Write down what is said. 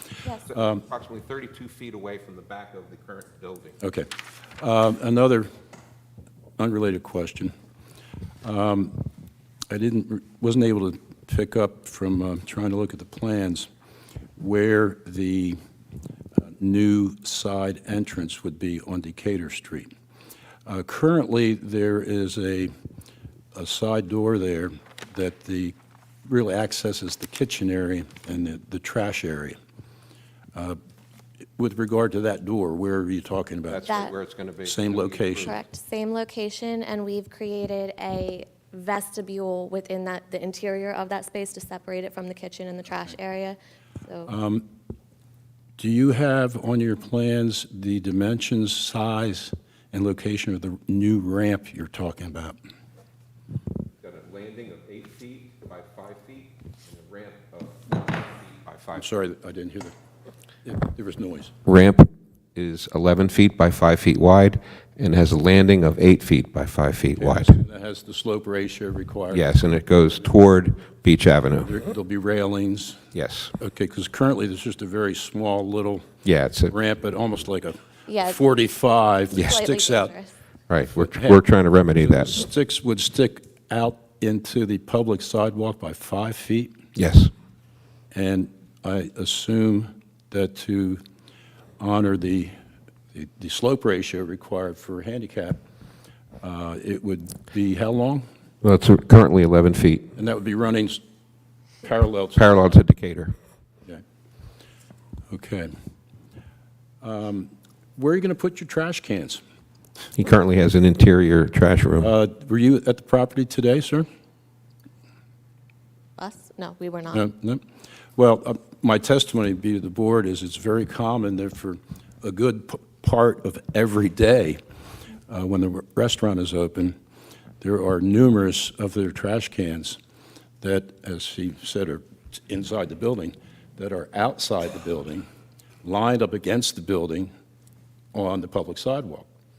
Yes. Um, approximately 32 feet away from the back of the current building. okay. Um, Another unrelated question. Um, I didn't, wasn't able to pick up from uh, trying to look at the plans where the uh, new side entrance would be on Decatur Street. Uh, Currently, there is a, a side door there that the, really accesses the kitchen area and the, the trash area. Uh, With regard to that door, where are you talking about? That's That- where it's going to be. It's Same gonna be location. approved. Correct, same location, and we've created a vestibule within that, the interior of that space to separate it from the kitchen and the trash area. So Do you have on your plans the dimensions, size, and location of the new ramp you're talking about? Got a landing of eight feet by five feet and a ramp of nine feet by I'm five. sorry, I didn't hear that. There was noise. Ramp is 11 feet by five feet wide and has a landing of eight feet by five feet wide. That has the slope ratio required. Yes, and it goes toward Beach Avenue. There- There'll be railings. Yes, Okay, because currently, there's just a very small little yeah, it's, a- ramp, but almost like a Yeah, it's 45 that slightly sticks out. dangerous. right, we're, we're trying to remedy that. Sticks would stick out into the public sidewalk by five feet? Yes, And I assume that to honor the, the- the slope ratio required for handicap, uh, it would be how long? well, it's currently 11 feet, And that would be running s- parallel to, parallel to Decatur. okay. Okay. Um, Where are you going to put your trash cans? He currently has an interior trash room. Uh, Were you at the property today, sir? Us? No, we were not. No, no. Well, uh, my testimony be to the board is it's very common that for a good p- part of every day, uh, when the restaurant is open, there are numerous of their trash cans that, as he said, are inside the building, that are outside the building, lined up against the building on the public Uh, sidewalk